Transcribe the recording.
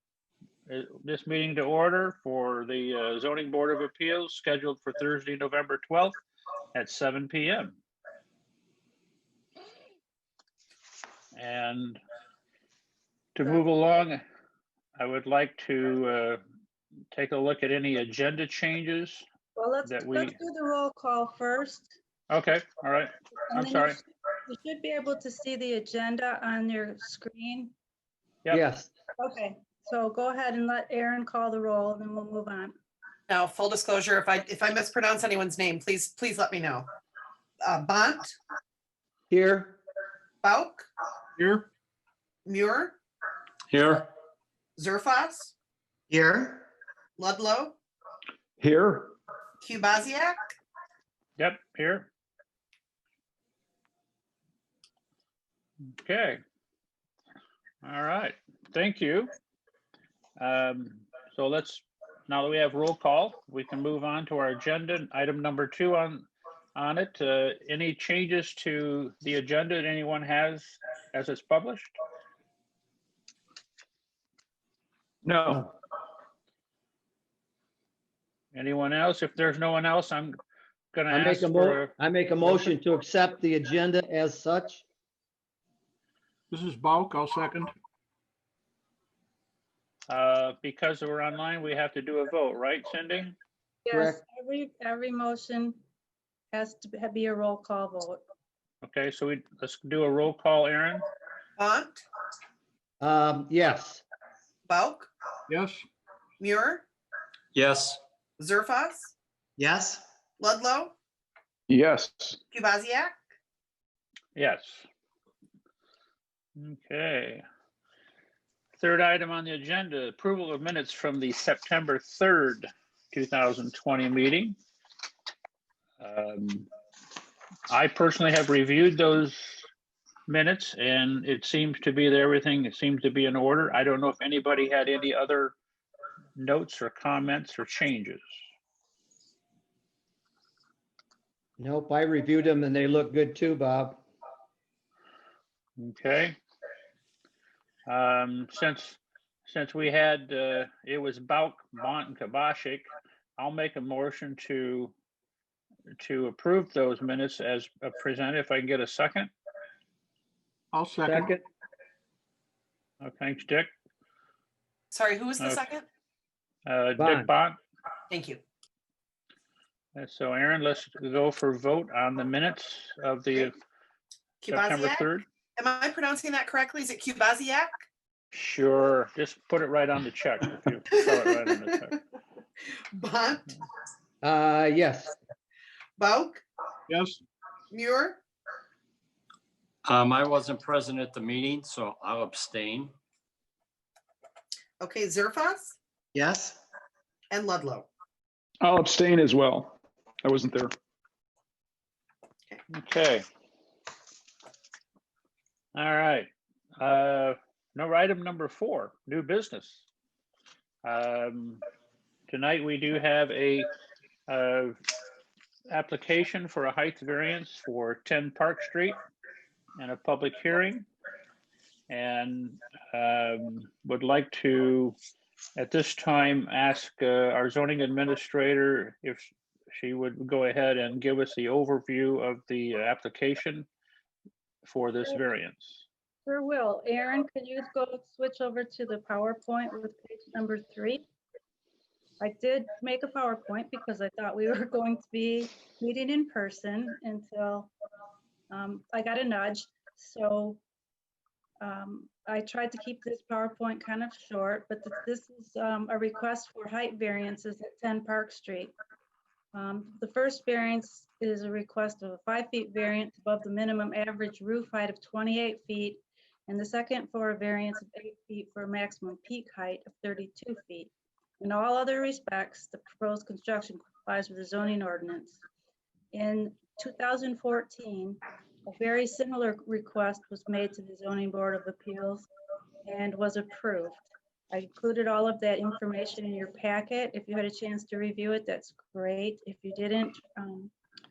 uh, this meeting to order for the uh, zoning board of appeals scheduled for Thursday, November 12th at seven PM. And to move along, I would like to uh, take a look at any agenda changes. Well, let's, that let's we- do the roll call first. Okay, all right. and I'm then you sorry. sh- You should be able to see the agenda on your screen. Yep. Yes, Okay, so go ahead and let Aaron call the roll, and then we'll move on. Now, full disclosure, if I, if I mispronounce anyone's name, please, please let me know. Uh, Bont, here, Bauk, Here. Muir, Here. Zerfas, Here, Ludlow, here, Kubasiak, Yep, here. Okay. All right, thank you. Um, So let's, now that we have roll call, we can move on to our agenda. Item number two on, on it, Uh, any changes to the agenda that anyone has as it's published? no, Anyone else? If there's no one else, I'm gonna I ask make a mo, for, I make a motion to accept the agenda as such. This is Bauk. I'll second. uh, because we're online, we have to do a vote, right, Cindy? Yes, every, every motion has to be a roll call vote. Okay, so we, let's do a roll call, Aaron. Bont, Um, yes, Bauk, Yes. Muir, Yes. Zerfas, yes, Ludlow, Yes, Kubasiak, Yes. Okay. Third item on the agenda, approval of minutes from the September 3rd, 2020 meeting. Um, I personally have reviewed those minutes and it seems to be that everything it seems to be in order. I don't know if anybody had any other notes or comments or changes. nope, I reviewed them and they look good too, Bob. Okay. Um, since, since we had, uh, it was Bauk, Bont and Kabashik, I'll make a motion to, to approve those minutes as uh, presented, if I can get a second. I'll second. Second, Uh, Thanks, Dick. sorry, who was the Okay. second? Uh, Dick Bont. Bont. Thank you. And Uh, So Aaron, let's go for vote on the minutes of the September Kubasiak, 3rd. am I pronouncing that correctly? Is it Kubasiak? Sure, just put it right on the check. if you spell it right on the check. Bont, uh, yes, Bauk, Yes. Muir, Um, I wasn't present at the meeting, so I'll abstain. okay, Zerfas yes, and Ludlow. I'll abstain as well. I wasn't there. Okay. All right, uh, no, item number four, new business. Um, tonight we do have a, uh, application for a height variance for ten Park Street and a public hearing. And, um, would like to, at this time, ask, uh, our zoning administrator if she would go ahead and give us the overview of the uh, application for this variance. Sure will. Aaron, could you go switch over to the PowerPoint with page number three? I did make a PowerPoint because I thought we were going to be meeting in person until um, I got a nudge. So um, I tried to keep this PowerPoint kind of short, but th- this is um, a request for height variances at 10 Park Street. Um, The first variance is a request of a five feet variance above the minimum average roof height of 28 feet. And the second for a variance of eight feet for a maximum peak height of 32 feet. In all other respects, the proposed construction complies with the zoning ordinance. In 2014, a very similar request was made to the zoning board of appeals and was approved. I included all of that information in your packet. If you had a chance to review it, that's great. If you didn't, um,